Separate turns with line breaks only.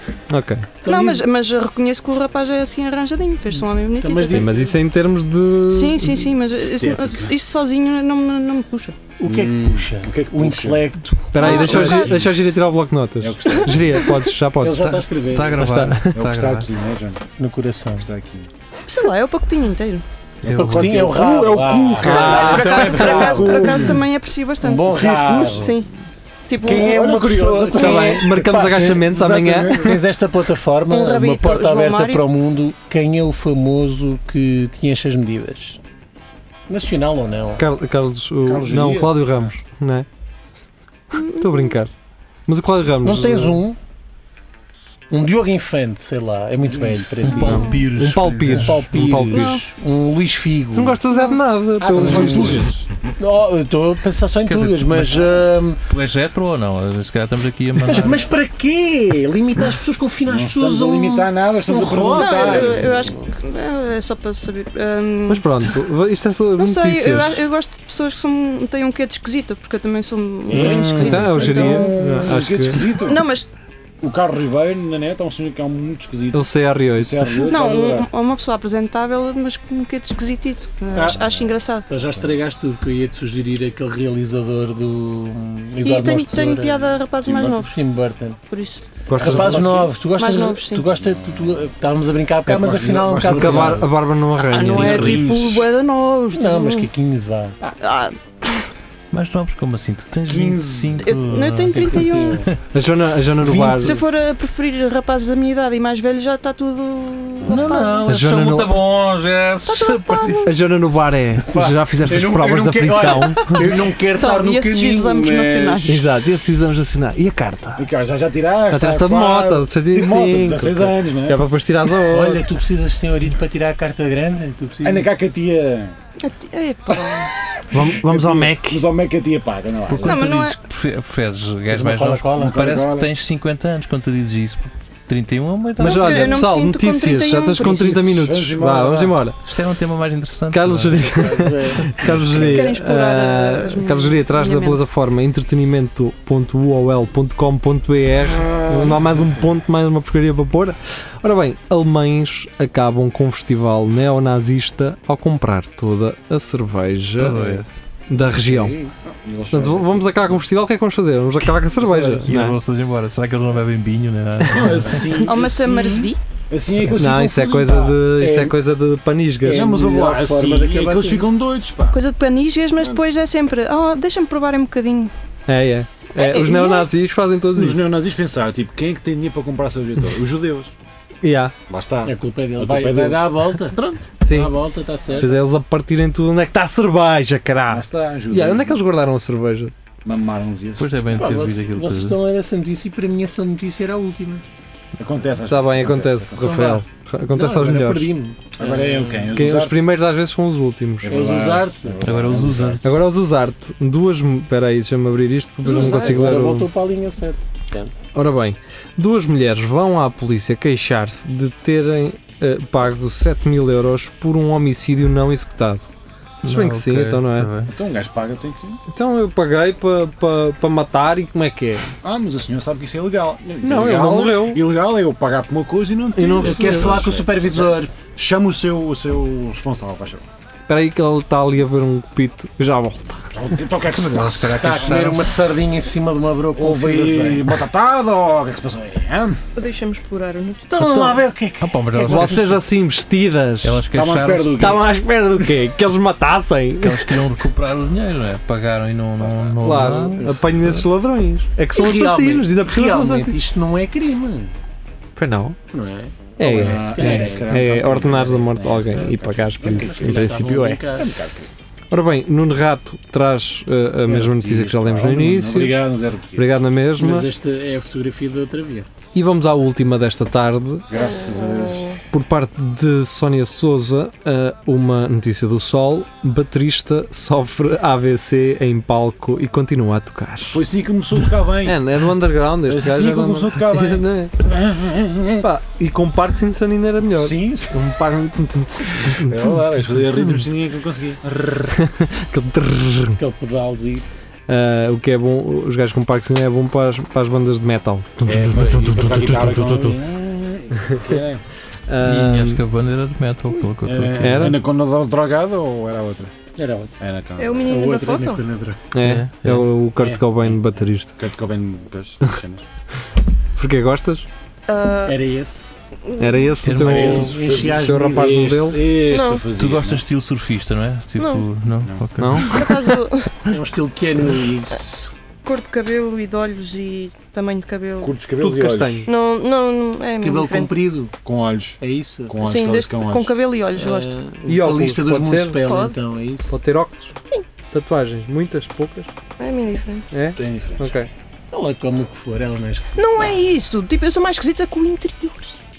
Ok.
Então
não,
diz-
mas, mas reconheço que o rapaz é assim arranjadinho, fez-se um homem bonito.
Então, mas
Sim, mas isso é em termos de.
Sim, sim, sim, mas isso,
Estética.
isso sozinho não me, não me puxa.
O que é que puxa?
O que é que
O
puxa?
intelecto.
Espera aí,
Ah,
deixa,
ok.
eu, deixa eu girar tirar o bloco de notas.
É o que está,
Geria, podes, já
Ele
podes.
já está a escrever
Está a
Está.
gravar.
é o
Está
que
a
está
gravar.
aqui, não é, João?
no coração.
O que Está aqui.
Sei lá, é o pacotinho inteiro.
É
O
o
pacotinho é o
É o cu,
rabo.
é o
vá.
cu, cara.
Ah,
por,
então é
acaso, por,
bravo.
acaso, por acaso também aprecio
Um
bastante.
bom rabo.
Sim. Tipo,
Quem é
um,
Olha,
uma
curioso,
pessoa...
está
Está
quem é-
bem, marcamos
Epá,
agachamentos
exatamente.
amanhã.
é, Tens esta plataforma,
Um
uma
rabito,
porta
João
aberta
Mário.
para o mundo. Quem é o famoso que tinha estas medidas? Nacional ou não?
Car- Carlos, o-
Carlos
não,
Dias.
o Cláudio Ramos, não é? Estou a brincar. Mas o Cláudio Ramos.
Não tens
uh,
um? Um Diogo Infante, sei lá, é muito velho para ti.
Um Paulo Pires.
Um Paulo Pires.
Um Paulo Pires.
Paulo Pires.
Não.
Um Luís Figo.
Tu não gostas é de nada.
Ah,
pelo
estás a falar de
visto.
pulgas.
Oh, eu estou a pensar só em
Quer dizer,
tugas, mas, ahm,
Tu és hetero ou não? Se calhar estamos aqui a mandar.
mas. Mas para quê? Limitar as pessoas, confinar
Não
as pessoas
estamos
a
a
um-
limitar nada, estamos a
um rock.
não,
perguntar. Então,
eu, eu- eu acho que é é só para saber. hum,
Mas pronto, isto é só
não sei, eu,
notícias.
eu gosto de pessoas que são- têm um quê de esquisita, porque eu também sou um bocadinho
Hum,
esquisita.
Então, eu
Então,
geria. Acho
que é
que.
esquisito.
Não, mas
O Carlos Ribeiro na neta é um senhor que é muito esquisito. é
O CR8.
Não,
Não,
um- uma pessoa apresentável, mas com um bocadinho de esquisitito. Acho, acho engraçado.
Então já estragaste tudo, que eu ia te sugerir aquele realizador do.
E eu tenho, tenho
é,
piada a rapazes
Tim
mais
Burton.
novos,
Tim Burton.
por isso.
Gostas de
Rapazes novos, tu gostas.
Mais novos, sim.
tu gostas. Tu, tu- eh, estávamos a brincar há bocado, mas afinal.
gosto
um
porque a,
bocado
bar- a barba não
Ah,
arranha.
não é
rios.
tipo boeda novos.
Não,
tipo-
mas que 15 vá.
Ah,
Mais novos, como assim? Tu tens
15.
25.
eu, não, eu tenho 31.
A Jona, a Jona no bar.
Se eu for a preferir rapazes da minha idade e mais velhos, já está tudo.
Não, não,
A
eles
Joana
são muito
não-
bons.
é.
esses.
A Jona no bar é. Já fizeste as
eu não- eu
provas
não
da
quero-
frição.
Eu não quero
Então,
estar no
e esses
caminho,
exames
mas-
nacionais?
Exato, e esses exames nacionais. E a carta?
já, já tiraste.
Já tiraste
é
tá,
a de moto,
quase. Sim, moto, 16
16
anos, não
É
é?
para depois tirar a hora.
Olha, tu precisas de senhorilho para tirar a carta grande? Tu precisas...
Ana cá que a tia.
É Epá.
Vamos, vamos ao Mac.
Mas ao Mac a tia paga, não é?
Porque
Não,
quando
mas
tu
não
dizes que prefe- preferes gajos
uma
mais
cola,
novos,
cola.
parece
Cola,
que tens 50 anos quando tu dizes isso. porque 31 é uma idade.
Mas
Não,
olha,
eu não me
pessoal,
sinto com
notícias, já
31
estás
por
com
isso.
30 minutos.
Vamos embora,
Vá, vamos
vá.
embora.
Isto era um tema mais interessante.
Carlos
não é?
Jeria. Carlos Jeria.
Querem explorar,
ah,
as minhas-
Carlos Jeria atrás
minha
da
mente.
plataforma entretenimento.uol.com.br.
Ah.
Não há mais um ponto, mais uma porcaria para pôr. Ora bem, alemães acabam com um festival neonazista ao comprar toda a cerveja
Estás a ver?
da região. Portanto, v- vamos acabar com o festival, o que é que vamos fazer? Vamos acabar com a cerveja.
E
não é?
eles vão-se todos embora. Será que eles não bebem vinho? né? nem nada?
Assim,
Há uma Summersby?
assim é que eles
Não,
ficam
isso é
felizes,
coisa
pá.
de, isso é
É-
coisa de panisgas.
É, mas houve lá,
melhor
assim
forma de
é que
acabar
eles
com
ficam doidos, pá.
Coisa de panisgas, mas depois é sempre. Oh, deixa-me provar um bocadinho.
É, é. É,
É,
os
é.
neonazis fazem todos
Os
isso.
neonazis pensaram, tipo, quem é que tem dinheiro para comprar cerveja toda? Os judeus.
Yeah,
Lá está.
A culpa é
A
dele.
culpa
Vai,
é
vai
dele.
dar a volta.
sim.
Ah,
Dá a volta, está certo.
Pois é, eles a partirem tudo. Onde é que está a cerveja,
Lá
caralho?
está, os judeus.
Yeah, onde é que eles guardaram a cerveja?
Mamaram-lhes isso.
Depois é bem
Pá,
ter
vocês,
ouvido aquilo
vocês
tudo.
estão a ler essa notícia e para mim essa notícia era a última.
Acontece. às
Está
vezes,
Tá bem, acontece,
Então
Rafael. Acontece
Não,
aos
agora
melhores.
perdi-me.
Agora é o quem? Os
Quem- os
usados?
primeiros às vezes são os últimos.
É
Eles
verdade.
usarte.
Agora
é
os usam.
Agora os Usarte, duas. Espera aí, deixa-me abrir isto porque eu não
Usarte,
consigo ler
Agora
o.
voltou para a linha certa.
Ora bem, duas mulheres vão à polícia queixar-se de terem eh, pago 7 mil euros por um homicídio não executado. Mas bem que sim,
ok,
então não é?
tá bem.
Então um gajo paga, tem que.
Então eu paguei para pa, pa matar e como é que é?
Ah, mas o senhor sabe que isso é ilegal.
Não, ele não morreu.
Ilegal é eu pagar por uma coisa e não ter.
E não
Eu
recebeu.
quero falar com o supervisor.
Chama o seu, o seu responsável, faz favor.
Espera aí que ele está ali a ver um pito. Eu Já volto.
Então o que é que se passa?
Está a Tá, comer uma sardinha em cima de uma broa com
Houve aí
fio
batatada ou o que é que se passou aí? hã?
Deixa-me explorar o notícia.
Então lá ver o que é que.
Ah, pá, mas elas-
Vocês assim vestidas.
Elas
Estavam à espera
queixaram-se
do quê?
Estavam à espera do quê? Que eles matassem?
que eles queriam recuperar o dinheiro, não é? Pagaram e não. não, não
Claro, apanho esses ladrões. É que são
E realmente-
assassinos, ainda por cima são
Realmente
assassinos.
isto não é crime.
Pois não.
Não é?
É,
Ah,
se calhar é, se
calhar
é,
um
é
bocado.
ordenares a morte de alguém e pagares por isso. Em princípio é.
Estavam a brincar.
Ora bem, Nuno Rato traz uh, a mesma notícia que já lemos no
Obrigado,
início.
Obrigado, Zé Repetido.
Obrigado na mesma.
Mas esta é a fotografia da outra via.
E vamos à última desta tarde,
Graças a Deus.
por parte de Sónia Souza, uh, uma notícia do Sol. Baterista sofre AVC em palco e continua a tocar.
Foi assim que começou a tocar bem.
Mano, é do underground este
Assim
gajo. é
que
do
começou a tocar bem.
Não é? Pá, e com Parkinson ainda era melhor.
Sim, sim.
Um Parkinson.
É verdade, eles faziam ritmos sem ninguém é que eu conseguia.
aquele trrr.
Aquele pedalzinho.
Ah, o que é bom, os gajos com Parkinson é bom para as, para as bandas de metal.
É, e tocar guitarra com- Que é?
Ah,
E acho que a banda era de metal, pelo que eu estou aqui.
Era?
Era? Anaconda da drogada ou era outra?
Era outra.
Era Anaconda.
É o menino da
outra
foto?
Nicoladra.
É, é,
É,
o Kurt
É.
Cobain, baterista.
Kurt Cobain, depois, das cenas.
Porquê gostas?
Ah,
Era esse.
Era esse o teu,
Era
mais esse. Enchia
o
as
teu rapaz
Este-
modelo?
É,
este
Não.
eu fazia,
Tu gostas de estilo surfista, não é? Tipo,
Não.
não?
Não.
Ok.
Não?
por acaso,
É um estilo Keanu
Hum,
Reeves.
cor de cabelo e de olhos e tamanho de cabelo.
Curtos cabelos
Tudo
e olhos.
castanho.
Não, não, não, é mesmo
Cabelo
diferente.
comprido.
Com olhos.
É isso?
Com olhos,
Sim,
com olhos,
deste-
com olhos.
com cabelo e olhos,
Ah,
gosto.
E
a
óculos,
lista dos
pode
mundos
ser?
spell,
Pode.
então, é isso?
Pode ter óculos? Tatuagens? Muitas? Poucas?
É meio diferente.
É?
Tem diferença.
Ok.
Ela come o que for, ela não é esquecida.
Não é isso. Tipo, eu sou mais esquisita com o interior.